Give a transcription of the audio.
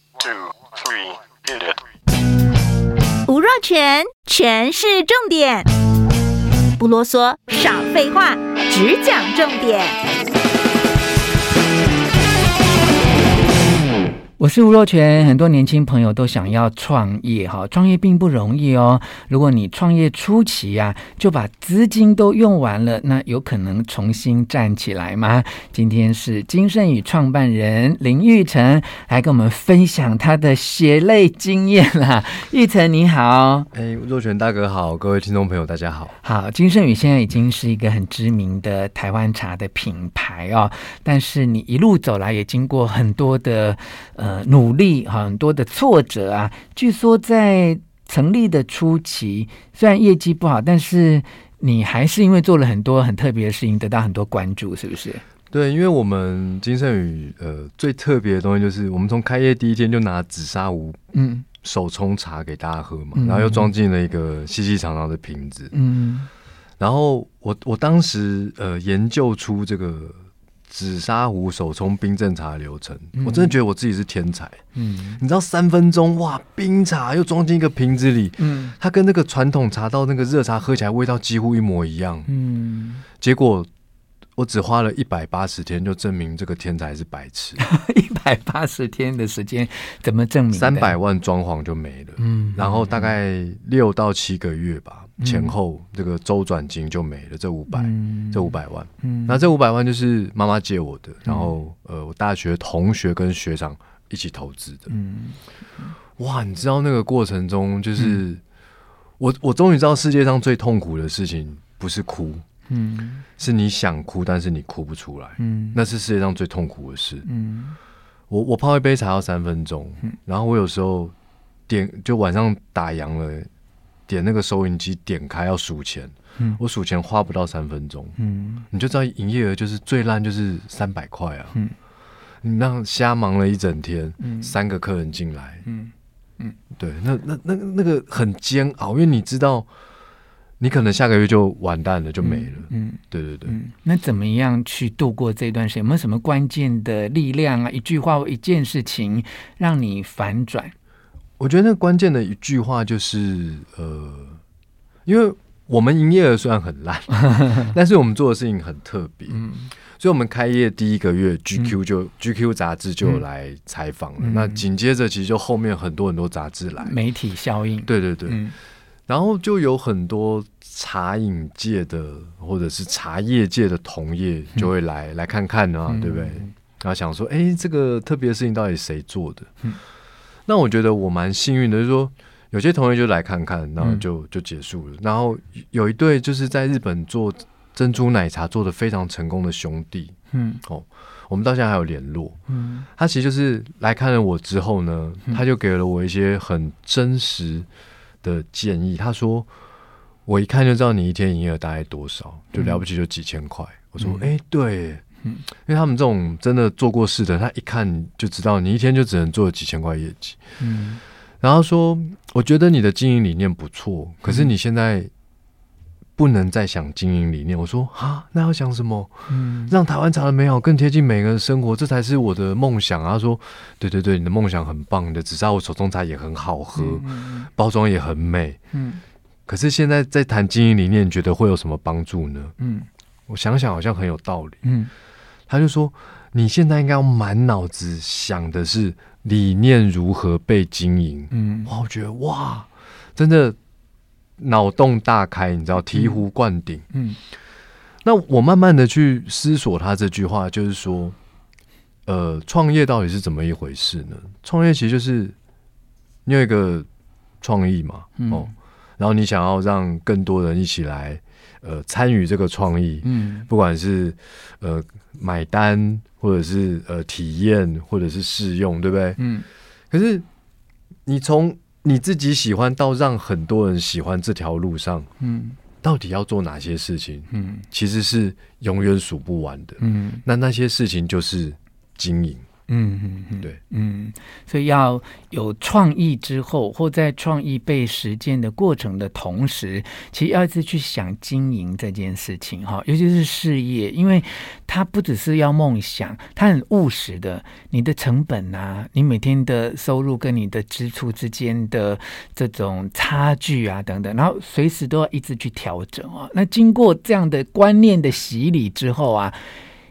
two, three, hit it. 吴若全，全是重点，不啰嗦，少废话，只讲重点。我是吴若权，很多年轻朋友都想要创业哈，创业并不容易哦。如果你创业初期啊，就把资金都用完了，那有可能重新站起来吗？今天是金盛宇创办人林玉成来跟我们分享他的血泪经验啦。玉成你好，哎，若泉大哥好，各位听众朋友大家好。好，金盛宇现在已经是一个很知名的台湾茶的品牌哦，但是你一路走来也经过很多的呃努力，很多的挫折啊。据说在成立的初期，虽然业绩不好，但是你还是因为做了很多很特别的事情，得到很多关注，是不是？对，因为我们金盛宇呃最特别的东西就是，我们从开业第一天就拿紫砂壶嗯手冲茶给大家喝嘛，嗯然后又装进了一个细细长长的瓶子。嗯然后我我当时呃研究出这个紫砂壶手冲冰镇茶的流程，我真的觉得我自己是天才。嗯你知道三分钟哇，冰茶又装进一个瓶子里，嗯它跟那个传统茶道那个热茶喝起来味道几乎一模一样。嗯，结果我只花了一百八十天就证明这个天才是 白痴，一百八十天的时间怎么证明的？三百万装潢就没了，嗯，然后大概六到七个月吧，前后这个周转金就没了，这五百、嗯这五百万，嗯那这五百万就是妈妈借我的，然后呃，我大学同学跟学长一起投资的，嗯哇，你知道那个过程中就是、嗯我我终于知道世界上最痛苦的事情不是哭，嗯是你想哭但是你哭不出来，嗯那是世界上最痛苦的事。嗯我我泡一杯茶要三分钟，然后我有时候点就晚上打烊了，点那个收银机点开要数钱，嗯我数钱花不到三分钟，嗯你就知道营业额就是最烂就是三百块啊，嗯你让瞎忙了一整天，嗯三个客人进来，嗯对，那那那那个很煎熬，因为你知道你可能下个月就完蛋了，就没了，嗯。对对对。嗯，那怎么样去度过这段时间？有没有什么关键的力量啊？一句话或一件事情让你反转？我觉得那关键的一句话就是，呃，因为我们营业额虽然 很烂，但是我们做的事情很特别，嗯所以我们开业第一个月，GQ 就、GQ 杂志就有来采访了。嗯那紧接着，其实就后面很多很多杂志来，媒体效应。，对对对，嗯然后就有很多茶饮界的或者是茶叶界的同业就会来、来看看啊，嗯对不对？然后想说，哎，这个特别的事情到底谁做的？嗯那我觉得我蛮幸运的，就是说有些同业就来看看，然后嗯就、就结束了。然后有一对就是在日本做珍珠奶茶做的非常成功的兄弟，哦嗯我们到现在还有联络。嗯他其实就是来看了我之后呢，他就给了我一些很真实的建议。他说：“我一看就知道你一天营业额大概多少，就了不起就几千块。我说：“哎、对耶，嗯因为他们这种真的做过事的，他一看就知道你一天就只能做几千块业绩。嗯然后说，我觉得你的经营理念不错，可嗯是你现在不能再想经营理念。我说啊，那要想什么？嗯让台湾茶的美好更贴近每个人的生活，这才是我的梦想啊！他说，对对对，你的梦想很棒，你的紫砂壶手冲茶也很好喝，嗯包装也很美。嗯可是现在在谈经营理念，你觉得会有什么帮助呢？嗯我想想，好像很有道理。嗯他就说，你现在应该要满脑子想的是理念如何被经营。嗯哇，我觉得哇，真的脑洞大开，你知道，醍醐灌顶。嗯那我慢慢的去思索他这句话，就是说，呃，创业到底是怎么一回事呢？创业其实就是你有一个创意嘛，嗯哦，然后你想要让更多人一起来，呃，参与这个创意，嗯不管是呃买单，或者是呃体验，或者是试用，对不对？嗯可是你从你自己喜欢到让很多人喜欢这条路上，嗯到底要做哪些事情，嗯其实是永远数不完的。嗯那那些事情就是经营，嗯嗯嗯，对，嗯，所以要有创意之后，或在创意被实践的过程的同时，其实要一直去想经营这件事情哈，尤其是事业，因为它不只是要梦想，它很务实的，你的成本啊，你每天的收入跟你的支出之间的这种差距啊等等，然后随时都要一直去调整哦。那经过这样的观念的洗礼之后啊，